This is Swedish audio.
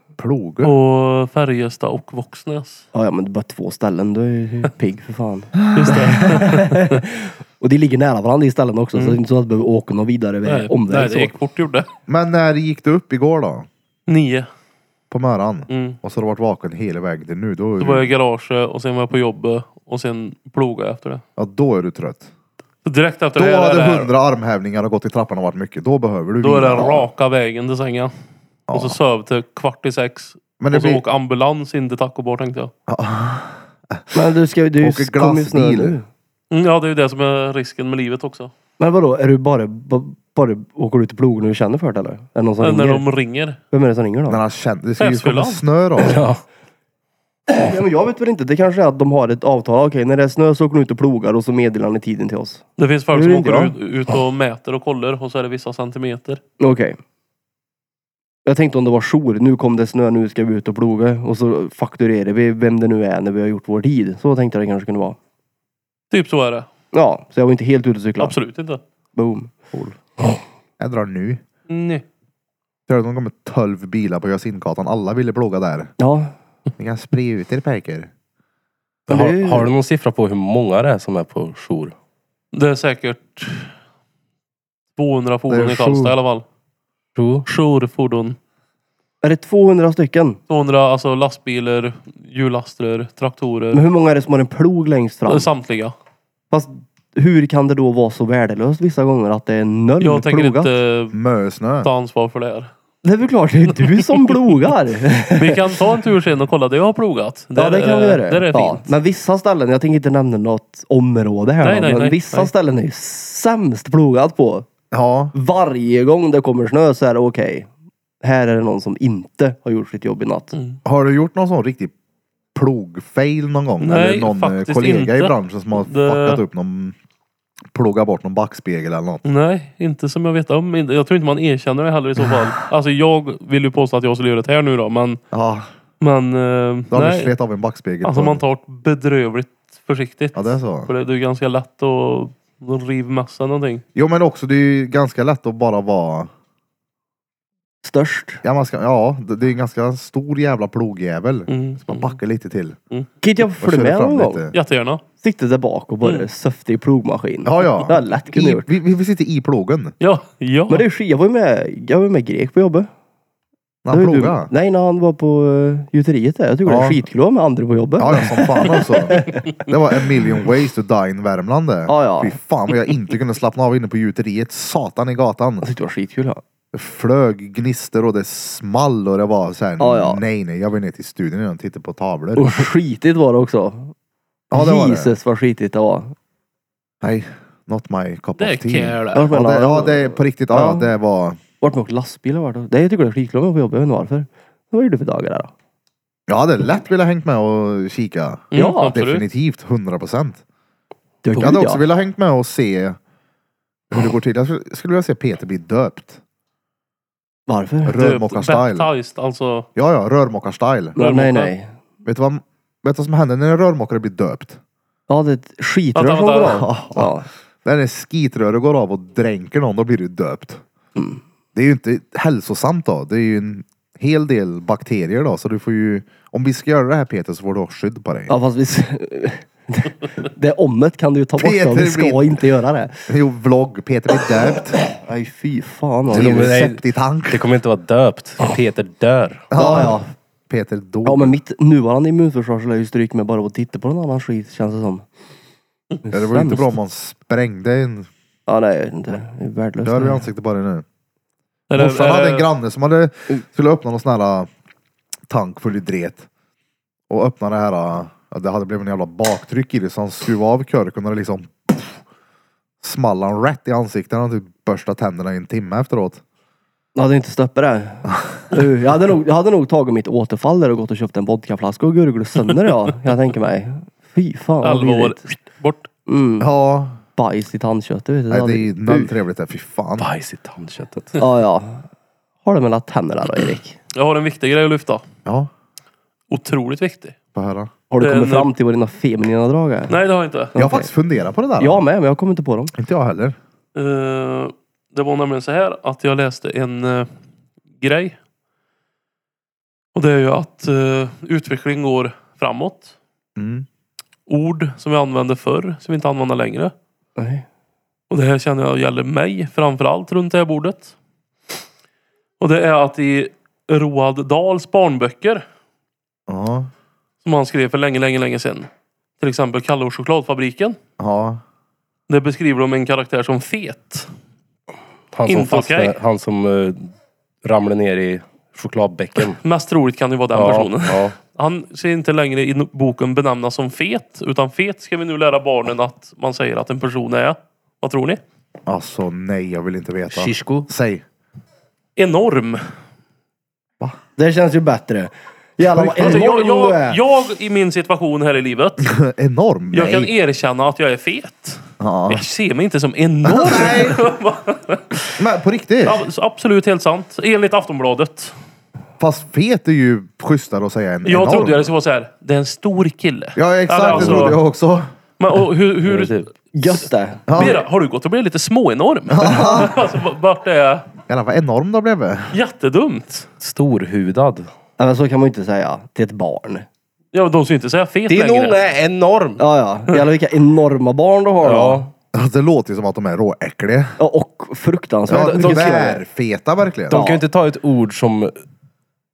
Ploge. På Färjestad och Våxnäs. Ja, ja men det är bara två ställen. Du är ju pigg för fan. Just det. Mm. Och de ligger nära varandra i ställen också. Så det är inte så att du behöver åka någon vidare Nej, väg- nej omväg. det så. gick fort gjorde det. Men när gick du upp igår då? Nio. På morgonen? Mm. Och så har du varit vaken hela vägen till nu. Då är Då var jag du, i garaget och sen var jag på jobbet och sen plogade jag efter det. ja, då är du trött. Så direkt efter Då det här är hade det här. hundra armhävningar och gått i trappan och varit mycket. Då behöver du Då är det vila. raka vägen till sängen. Och så söv till kvart i sex. Men det och så blir- åka ambulans in till taco bar tänkte jag. Men du ska ju... Du Åker kommer ju snö glassbil. nu. Mm, ja det är ju det som är risken med livet också. Men vadå? Är du bara... ba- Bara åker du ut och plogar när du känner för det eller? Är det någon som Äh, När ringer? de ringer. Vem är det som ringer då? Men han kände, det ska ju komma Chefsfyllan. snö då. Ja. Ja, men jag vet väl inte. Det kanske är att de har ett avtal. Okej, när det är snö så åker ni ut och plogar och så meddelar ni tiden till oss. Det finns Nu folk som ringer åker ut, de. ut och mäter och kollar och så är det vissa centimeter. Okej. Jag tänkte om det var jour. Nu kom det snö, nu ska vi ut och ploga. Och så fakturerar vi vem det nu är när vi har gjort vår tid. Så tänkte jag det kanske kunde vara. Typ så är det. Ja, så jag var inte helt ute och cyklade. Absolut inte. Boom. Jag drar nu. Nej. Hörde de kommer 12 bilar på Jasinkatan. Alla ville plåga där. Ja. Ni kan sprida ut er pojkar. Har, har du någon siffra på hur många det är som är på jour? Det är säkert 200 Det fordon är i Karlstad sju. i alla fall. Jour? Jourfordon. Är det 200 stycken? 200 alltså lastbilar, hjullastrar, traktorer. Men hur många är det som har en plog längst fram? Samtliga. Fast hur kan det då vara så värdelöst vissa gånger att det är noll Jag tänker plogat? inte Mösnö. ta ansvar för det här. Det är väl klart det är du som plogar. Vi kan ta en tur sen och kolla det jag har plogat. ja det kan vi göra. Där är det ja. fint. Men vissa ställen, jag tänker inte nämna något område här Nej, då, nej, men nej, vissa nej. ställen är ju sämst plogat på. Ja. Varje gång det kommer snö så är det okej. Här är det någon som inte har gjort sitt jobb i natt. Mm. Har du gjort någon sån riktig plogfail någon gång? Nej, eller någon eh, faktiskt kollega i inte. branschen som har Det- fuckat upp någon... Plågat bort någon backspegel eller något. Nej, inte som jag vet om. Inte- Jag tror inte man erkänner det heller i så fall. Alltså jag vill ju påstå att jag skulle göra det här nu då, men... Ja. Men... eh, Då har du nej. slet av en backspegel. Alltså på- man tar det bedrövligt försiktigt. Ja det är så. För det det är ganska lätt att rivmassa någonting. Jo men också det är ju ganska lätt att bara vara... Störst. Ja, man ska, ja det, det är en ganska stor jävla plogjävel. Mm. Så man backar lite till. Kan jag Och följa kör med fram någon gång? lite. Jättegärna. Siktet där bak och bara Mm. söfte i plogmaskin. Ja ja. Det har jag lätt kunnat I, gjort. vi, vi vi sitter i plogen. Ja, ja. Men det är skit. jag var ju med, jag var ju med grek på jobbet. När han Det var ju plogar. du- Nej, när han var på uh, gjuteriet där. Jag tycker det Ja. är skitkul att vara med andra på jobbet. Ja, ja, som fan alltså. Det var en million ways to die in Värmland det. Ja, ja. Fy fan vad jag inte kunde slappna av inne på gjuteriet. Satan i gatan. Jag tyckte det var skitkul. Ja. Det flög gnister och det small och det var så här. Ja, ja. Nej, nej, jag vill ner till studion innan och titta på tavlor. Och skitigt var det också. Ja, det var det. Jesus vad skitigt det var. Nej, not my cup Det är of tea. kul. Jag Ja det, ja, det är på riktigt. Ja, Ja. ja. det var... Vart med åkt lastbil och vart. Nej, jag tycker det är skitkul att vara på jobbet. Jag vet inte varför. Vad gjorde du för dagar där då? Jag hade lätt velat hängt med och kika. Mm, Ja, absolut. Definitivt, 100 procent. Det Jag hade också velat hängt med och se hur det går till. Jag skulle, skulle vilja se Peter bli döpt. Varför? Rörmokarstyle. Baptized, alltså. Ja, ja, rörmokarstyle. Ja, nej, Rörmokare. nej. Vet du vad, vet du vad som händer när en rörmokare blir döpt? Ja, det är ett skitrör Vänta, som går vänta. av. Ja. När en skitröre går av och dränker någon, då blir du döpt. Mm. Det är ju inte hälsosamt då. Det är ju en hel del bakterier då, så du får ju... Om vi ska göra det här Peter så får du ha skydd på dig. ja, fast vi... det ommet kan du ju ta bort då. Peter Vi ska blir- inte göra det. Jo, vlogg. Peter blir döpt. Nej, fy fan. Det är Alltså. ju nej. septitank. Det kommer inte vara döpt. Peter dör. Ja, ja. Peter dog. Ja men mitt nuvarande immunförsvar skulle jag ju stryk med bara att titta på någon annan skit känns det som. det var ju inte bra om man sprängde en Ja nej, jag vet inte. Det är värdelöst. dörr i ansiktet på dig nu. Är det- Morsan är hade det- en granne som hade, skulle öppna någon sån här äh, tank full i dret. Och öppna det här, äh, ja, det hade blivit en jävla baktryck i det så han skruvade av korken och det liksom small han rätt i ansiktet. Han typ borstade tänderna i en timme efteråt. Jag hade inte stoppat det. Uh, jag, hade nog, jag hade nog tagit mitt återfall där och gått och köpt en vodkaflaska och gurglat sönder ja. Jag tänker mig. Fy fan vad Elva år. vidrigt. Bort. Mm, Ja, bajs i tandköttet vet du. nej, det är hade- ju noll trevligt där. Fy fan. Bajs i tandköttet. Ja ja. har det mellan tänderna då Erik? Jag har en viktig grej att lyfta. Ja, Otroligt viktig. på höra. Har du Eh, kommit nej. fram till vad dina feminina drag är? Nej, det har jag inte. Jag har Okej. faktiskt funderat på det där. Jag med, men jag kommer inte på dem. Inte jag heller. Eh, det var nämligen så här att jag läste en eh, grej. Och det är ju att eh, utveckling går framåt. Mm. Ord som vi använde förr, som vi inte använder längre. Nej. Och det här känner jag gäller mig framförallt runt det här bordet. Och det är att i Roald Dahls barnböcker Ja. som han skrev för länge, länge, länge sedan. Till exempel Kalle och chokladfabriken. Ja. Där beskriver de en karaktär som fet. Han som, Inte fastnade, okej. han som eh, ramlade ner i chokladbäcken. Mest troligt kan det ju vara den personen. ja. Han ser inte längre i boken benämnas som fet. Utan fet ska vi nu lära barnen att man säger att en person är. Vad tror ni? Alltså nej, jag vill inte veta. Shishko. Säg. Enorm. Det känns ju bättre. Jävlar vad Alltså, jag, enorm du jag, är. jag i min situation här i livet. Enorm. Jag kan Nej. erkänna att jag är fet. Ja. Jag ser mig inte som enorm. Men på riktigt. Ja, så Absolut helt sant. Enligt Aftonbladet. Fast fet är ju schysstare att säga än Jag enorm. trodde jag det skulle vara så här. Det är en stor kille. Ja exakt, Eller alltså- det trodde jag också. Men, och hur, hur, Typ. Gött det. Mira, har du gått och blivit lite småenorm? alltså, v- vart det är Jävlar vad enorm det blev. jättedumt. Storhudad. Ja, men så kan man ju inte säga till ett barn. Ja, men de ska ju inte säga fet Din längre. unge är enorm! Ja, ja. Jävlar vilka enorma barn du har. då. Ja. Alltså, det låter ju som att de är råäckliga. Ja, och fruktansvärt Ja, de mycket är större. feta verkligen. De kan ju inte ta ett ord som,